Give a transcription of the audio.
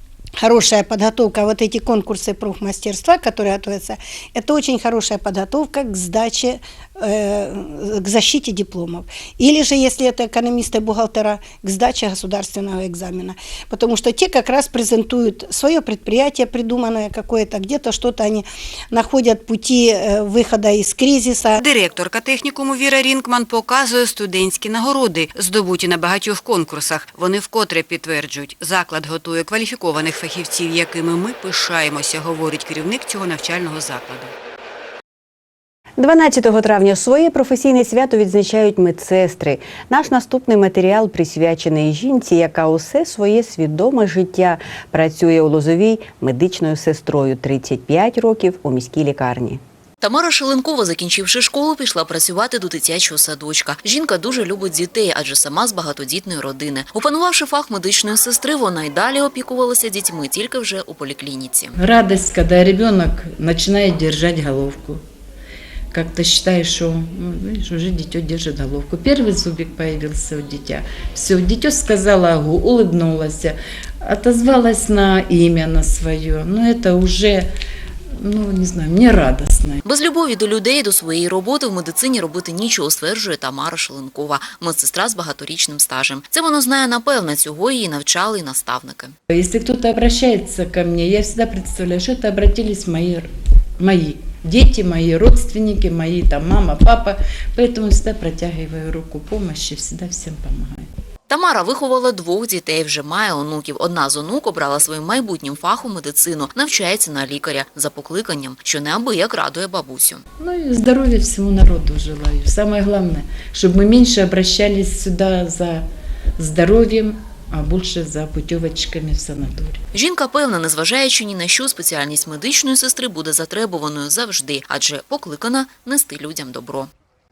хорошая подготовка, вот эти конкурсы профмастерства, которые готовятся, это очень хорошая подготовка к сдаче Э, к защите дипломов. Или же, если это экономисты и бухгалтера, к сдаче государственного экзамена. Потому что те как раз презентуют свое предприятие придуманное какое-то, где-то что-то они находят пути э, выхода из кризиса. Директорка технікуму Віра Рінкман показує студентські нагороди, здобуті на багатьох конкурсах. Вони вкотре підтверджують, заклад готує кваліфікованих фахівців, якими ми пишаємося, говорить керівник цього навчального закладу. 12 травня своє професійне свято відзначають медсестри. Наш наступний матеріал присвячений жінці, яка усе своє свідоме життя працює у Лозовій медичною сестрою 35 років у міській лікарні. Тамара Шеленкова, закінчивши школу, пішла працювати до дитячого садочка. Жінка дуже любить дітей, адже сама з багатодітної родини. Опанувавши фах медичної сестри, вона й далі опікувалася дітьми, тільки вже у поліклініці. Радость, когда ребенок начинает держать головку как-то считаешь, что, ну, видишь, уже дитё держит головку. Первый зубик появился у дитя. Все, дитё сказала агу, улыбнулась, отозвалась на имя на свое. Но ну, это уже Ну не знаю, мені радостно. без любові до людей, до своєї роботи в медицині робити нічого, стверджує Тамара Шеленкова, медсестра з багаторічним стажем. Це вона знає напевне, цього її навчали і наставники. Якщо хтось обращається ко мені, я завжди представляю, що це звернулися мої мої. Діти, мої родственники мої там мама, папа. Поэтому всегда протягиваю руку помощи, всегда всім помогаю. Тамара виховала двох дітей, вже має онуків. Одна з онук обрала своїм майбутнім фахом медицину, навчається на лікаря за покликанням, що неабияк радує бабусю. Ну и здоровья всему народу желаю. Саме головне, щоб ми менше обращались сюди за здоров'ям а більше за путівочками в санаторій. Жінка певна, незважаючи ні на що, спеціальність медичної сестри буде затребуваною завжди, адже покликана нести людям добро.